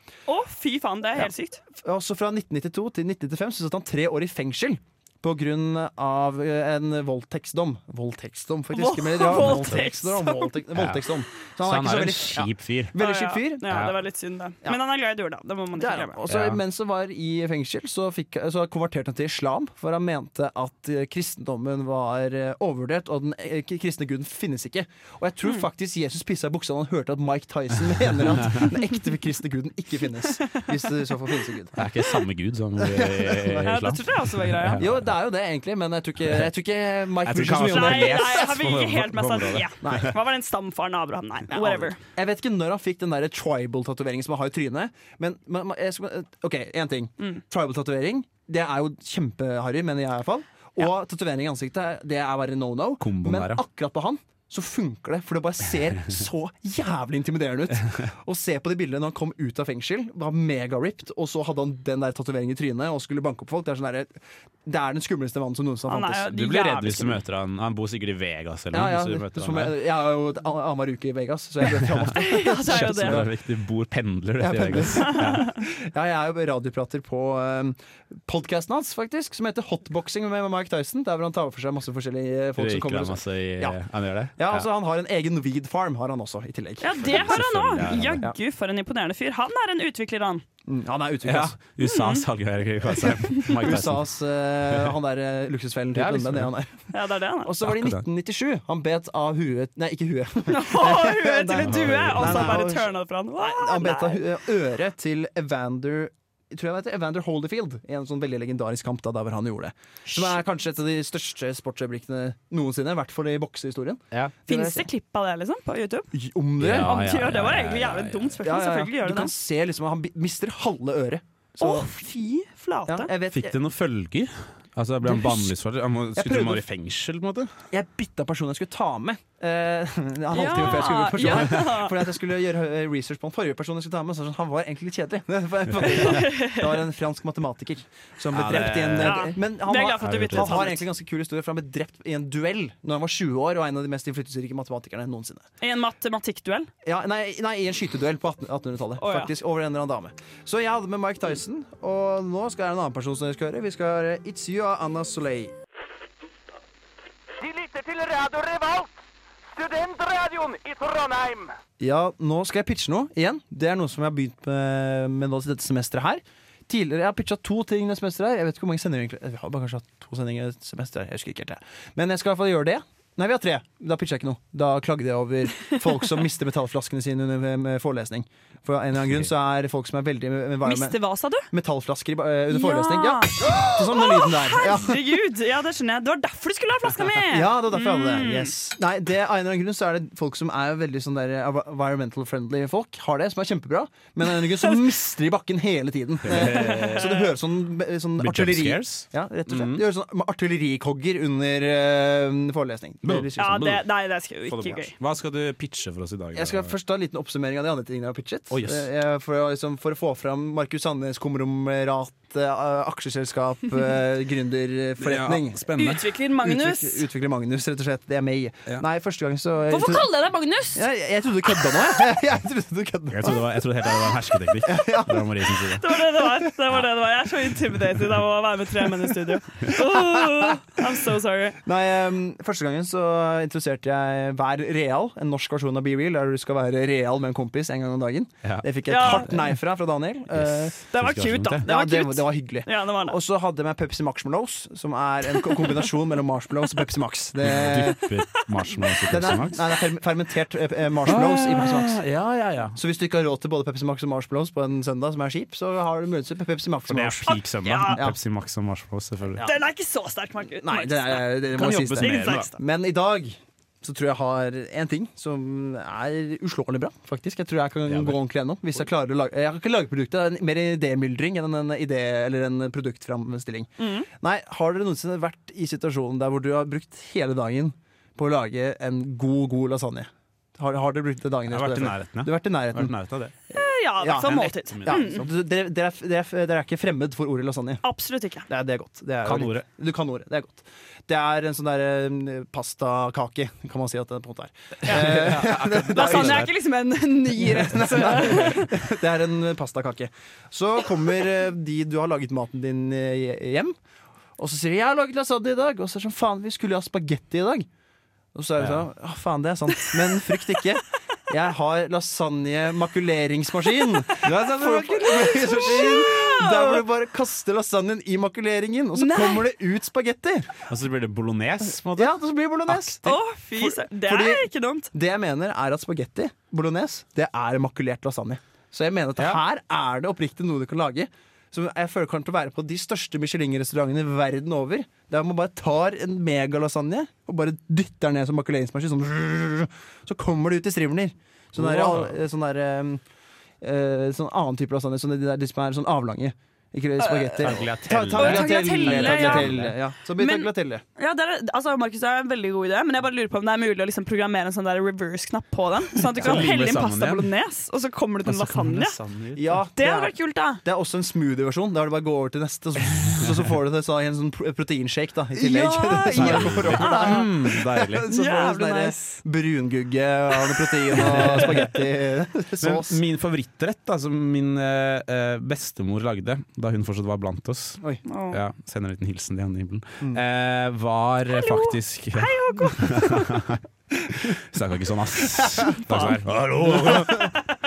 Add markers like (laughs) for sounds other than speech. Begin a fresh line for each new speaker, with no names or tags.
Å, fy faen, det er helt sykt.
Og så fra 1992 til 1995 så satt han tre år i fengsel. På grunn av eh, en voldtektsdom. Voldtektsdom, faktisk.
Vold-
Men det var voldtektsdom.
voldtektsdom.
voldtek- Voldtektsdom. Så han
Så Sånn,
er
han er
ikke så
en
veldig
kjip fyr.
ja, Veldig
Å,
kjip fyr.
Ja. ja, det var litt synd, det. Men han er glad i duer, da. Det må man
Det
ikke
er han.
glemme.
Og så
Ja.
mens han var i fengsel, så, fikk, så konverterte han til islam, for han mente at eh, kristendommen var eh, overvurdert, og den eh, k- kristne guden finnes ikke. Og jeg tror faktisk Jesus pissa i buksa da han hørte at Mike Tyson (laughs) mener at den ekte kristne guden ikke finnes. Hvis det i så fall finnes en gud.
Det er ikke samme gud
(laughs)
som
Ja,
i
det
islam.
tror jeg også var greia.
Jo, det er jo det, egentlig, men jeg tror ikke, jeg tror ikke Mike
(laughs) Jeg tror
bryr seg så
ikke
mye om
han var
det.
Nei,
Les
nei, han vil
på-
ikke helt
på- på
med seg
området.
ja. Hva var den stamfaren Abraham? Nei,
Jeg
whatever.
aner ikke. Jeg vet ikke når han fikk den der tribal-tatoveringen som han har i trynet. Men men- men jeg skal, OK, én ting.
Mm.
Tribal-tatovering Det er jo kjempeharry, mener jeg i hvert fall. Og tatovering i ansiktet det er bare no no.
Komboen
Men
der, ja.
akkurat på han så funker det, for det bare
(laughs)
ser så jævlig intimiderende ut. Og se på de bildene når han kom ut av fengsel, var mega-ripped, og så hadde han den der tatoveringen i trynet og skulle banke opp folk. Det er, sånn der, det er den skumleste mannen som noensinne har
Han er
fantes.
jo
Du blir redd
jævlig
hvis du
skummel.
møter han. Han bor sikkert i Vegas eller
Ja,
noe.
ja,
hvis du møter
som
han
jeg, jeg har jo annenhver uke i Vegas, så jeg vet jo ofte.
(laughs)
Ja, så er jo
der.
det.
Det er viktig. Du bor pendler du,
Jeg
i Vegas.
Ja, jeg er jo radioprater på um, podkasten hans, faktisk, som heter Hotboxing med Mike Tyson. Der hvor han tar for seg masse forskjellige folk som
Røyker
kommer. Og
han
sånn.
masse i
Ja.
Han gjør det?
ja, altså, han har en egen weed farm, har han også, i tillegg.
Ja, det har han òg!
Selvfølgelig er han
Jaggu, for en imponerende fyr. Han er en utvikler, han.
Mm, han er utviklet.
Ja.
Mm.
USAs Hallgeir Kvadsheim.
(laughs)
Mike Tyson.
USAs eh, han der eh, luksusfellen.
Ja,
typen, det
liksom.
er det han er.
Ja, det er det han er.
Og så var det i
Akkurat.
1997. Han bet av huet Nei, ikke huet.
(laughs)
Å, huet til en due! Og så
Nei, nei,
bare
og-
turna det fra han. Wow,
Han bet av hu- øret til Evander Tror jeg det heter Evander Holyfield i en sånn veldig legendarisk kamp. da, der hvor han gjorde det Som er kanskje et av de største sportsøyeblikkene noensinne. I hvert fall i boksehistorien.
Ja.
Fins det klipp av det, liksom, på YouTube?
Om det?
Ja,
Om de
ja,
gjør det var
ja,
egentlig
ja,
jævlig
ja,
dumt
Ja,
spørsmål.
ja, ja.
Selvfølgelig gjør
Du
det
kan
det.
se liksom, at han bi- mister halve øret.
Å,
Så-
fy
ja,
flate.
jeg, vet,
Fikk
jeg,
det noen følger? Altså, ble han bannlyst for det? Han må, skulle
prøvde-
han være i fengsel, på en måte?
jeg bytta person jeg skulle ta med. Eh, (laughs) en halvtime
Ja,
før jeg skulle på
ja.
personen. (laughs) Fordi at jeg skulle gjøre eh, research på den forrige personen jeg skulle ta med. Så sånn, han var egentlig litt kjedelig. (laughs)
(laughs)
Det var en fransk matematiker som ble
Ja, det-
drept i en
Ja.
Men han
Det er jeg glad
har,
for at du bytter
han har
ut. sånn.
egentlig en ganske kul historie, for han ble drept i en duell Når han var 20 år, og en av de mest innflytelsesrike matematikerne noensinne.
I en matematikkduell.
Ja, nei, nei, i en skyteduell på 18- 1800-tallet.
Å, ja.
Faktisk Over en eller annen dame. Så jeg hadde med Mike Tyson, og nå skal jeg en annen person som dere skal høre. Vi skal høre It's You av Anna Soleil. Ja, nå skal jeg pitche noe igjen. Det er noe som jeg har begynt med, med nå til dette semesteret her. Tidligere, Jeg har pitcha to ting dette semesteret her. Jeg vet ikke hvor mange sendinger egentlig Vi har bare kanskje hatt to sendinger et semester. Jeg husker ikke helt det. Men jeg skal i hvert fall gjøre det. Nei, vi har tre. Da pitcha jeg ikke noe. Da klagde jeg over folk som mister metallflaskene sine under med- med forelesning. For av en eller annen grunn så er folk som er veldig med, med, med
Miste hva, sa du?
metallflasker i ba- eh, under
Ja.
forelesning. Ja, sånn som den lyden der. Ja.
Herregud! Ja, det skjønner jeg. Det var derfor du skulle ha flaska mi!
(laughs) Ja, det var derfor jeg hadde
Mm.
det. Yes. Nei, det, av en eller annen grunn så er det folk som er veldig sånn der environmental friendly folk. Har det, som er kjempebra. Men av en eller annen grunn
(laughs)
så mister de bakken hele tiden. Eh, Så det høres sånn, sånn
Blir
artilleri
jumpscares? Mm.
Ja, rett og slett. Det høres sånn artillerikogger under eh, forelesning. Det blir
Ja,
liksom-
det, nei, det er jo ikke gøy.
Hva skal du pitche for oss i dag?
jeg skal først ta en liten oppsummering av de andre tingene jeg har pitchet.
Oh, yes.
Eh, For, å, liksom, for å få fram Markus Sandnes, Komrom-ratet et eh,
(laughs)
aksjeselskap, eh, gründerforretning.
Ja, spennende.
Utvikler Magnus.
Utvikler, utvikler Magnus, rett og slett. Det er meg.
Ja.
Nei, første gang så jeg,
Hvorfor
trodde-
kaller jeg deg Magnus?
jeg, jeg trodde du kødda nå, jeg. (laughs) jeg trodde du kødda.
Jeg trodde, det var, jeg trodde helt at det var
(laughs)
en hersketeknikk. fra Marie sin side.
Eh.
Det var det det var. det var det det var. Jeg er så intimidated av å være med tre menn i studio. Oh, I'm so sorry.
Nei, em, første gangen så introduserte jeg Vær real, en norsk versjon av Be Real, der du skal være real med en kompis en gang om dagen.
Ja.
Det fikk jeg et
Ja.
hardt nei fra fra Daniel. Eh,
Det var cute, da. Det
ja,
var
det,
cute.
det var hyggelig.
Ja, det var det.
Og så hadde jeg med Pepsi Marshmallows, som er en ko- kombinasjon mellom marshmallows og Pepsi Max. Det,
Dypper marshmallows i
den
Pepsi
er, nei,
Max. Ah.
det er fer- fermentert eh, eh, marshmallows i Pepsi Max.
Ja, ja, ja.
Så hvis du ikke har råd til både Pepsi Max og marshmallows på en søndag, som er kjip, så har du mulighet til Pepsi Max.
For det er peak søndag.
Ja.
Pepsi Max og marshmallows, selvfølgelig.
Den er ikke så sterk, Markus.
Nei, det, er, det må
Kan
sies
jobbes
det.
mer med.
Exakt.
Men i dag så tror jeg jeg har en ting som er uslåelig bra, faktisk. Jeg tror jeg kan gå ordentlig gjennom. Hvis jeg klarer å lage Jeg kan ikke lage produktet, det er en- mer idémyldring enn en idé eller en produktframstilling.
Mm.
Nei, har dere noensinne vært i situasjonen der hvor du har brukt hele dagen på å lage en god, god lasagne? Har, har dere brukt det dagen
Jeg har
deres på
vært
det
i
før?
nærheten, ja.
Du har vært i nærheten.
Vært nær av det.
Ja, i hvert fall måltid.
Ja, så du- dere, dere, er, dere, er, dere er ikke fremmed for ordet lasagne.
Absolutt ikke.
Det er, det er godt. Det er
Kan
jo litt-
ordet.
Du kan ordet. Det er godt. Det er en sånn der eh, pastakake, kan man si at det på en måte er. (laughs)
Lasagne er ikke liksom en ny rett.
Det er en pastakake. Så kommer eh, de du har laget maten din eh, hjem, og så sier de 'jeg har laget lasagne i dag', og så er det sånn 'faen, vi skulle jo ha spagetti i dag'. Og så er det sånn 'å faen, det er sant, men frykt ikke'. Jeg har lasagne-makuleringsmaskin. sånn- Makuleringsmaskin, (laughs) Der hvor du bare kaster lasagnen i makuleringen, og så
Nei.
kommer det ut spagetti.
Og så blir det bolognese. på en måte.
Ja, det blir bolognese.
Å, fy søren. Det er
Fordi-
ikke dumt.
Det jeg mener er at spagetti bolognese Det er makulert lasagne. Så jeg mener at her er det oppriktig noe du kan lage. Som jeg føler kommer til å være på de største Michelin-restaurantene verden over. Der man bare tar en megalasagne og bare dytter den ned som makuleringsmaskin. Sånn, så kommer det ut i strivler. Sånn der,
Wow.
eh, sånn der eh, eh, Sånn annen type lasagne. Sånn de, der, de som er sånn avlange.
Eh,
Ikke spagetti.
Tagliatelle.
Tagliatelle, ja.
tagliatelle, ja. Så blir det
Men-
tagliatelle.
Ja, det er, altså, Markus, det er en veldig god idé, men jeg bare lurer på om det er mulig å liksom programmere en sånn der reverse-knapp på den. Sånn at du kan
limer
helle inn
sammen
pasta
igjen.
bolognese, og så kommer det ut en
Altså,
lasagne.
Ja,
Det
er-
hadde vært kult, da.
Det er også en smoothie versjon. Da er det bare å gå over til neste, så, så, så får du det, så, en sånn pro- proteinshake da, i tillegg.
Ja,
(laughs) Så
ja.
får du oppi der.
Mm, deilig.
(laughs) Så får du
Jævlig
sånn
nice.
nice. brungugge av noe protein og (laughs)
Men
spagettisås.
min favorittrett, da, som min eh, eh, bestemor lagde da hun fortsatt var blant oss
Oi.
Åh.
ja, Sender en liten hilsen til Janne Hibelen.
Mm.
Eh, var eh, faktisk Hei, Håkon! Snakka ikke
(laughs)
sånn, ass. Takk skal du ha. Hallo!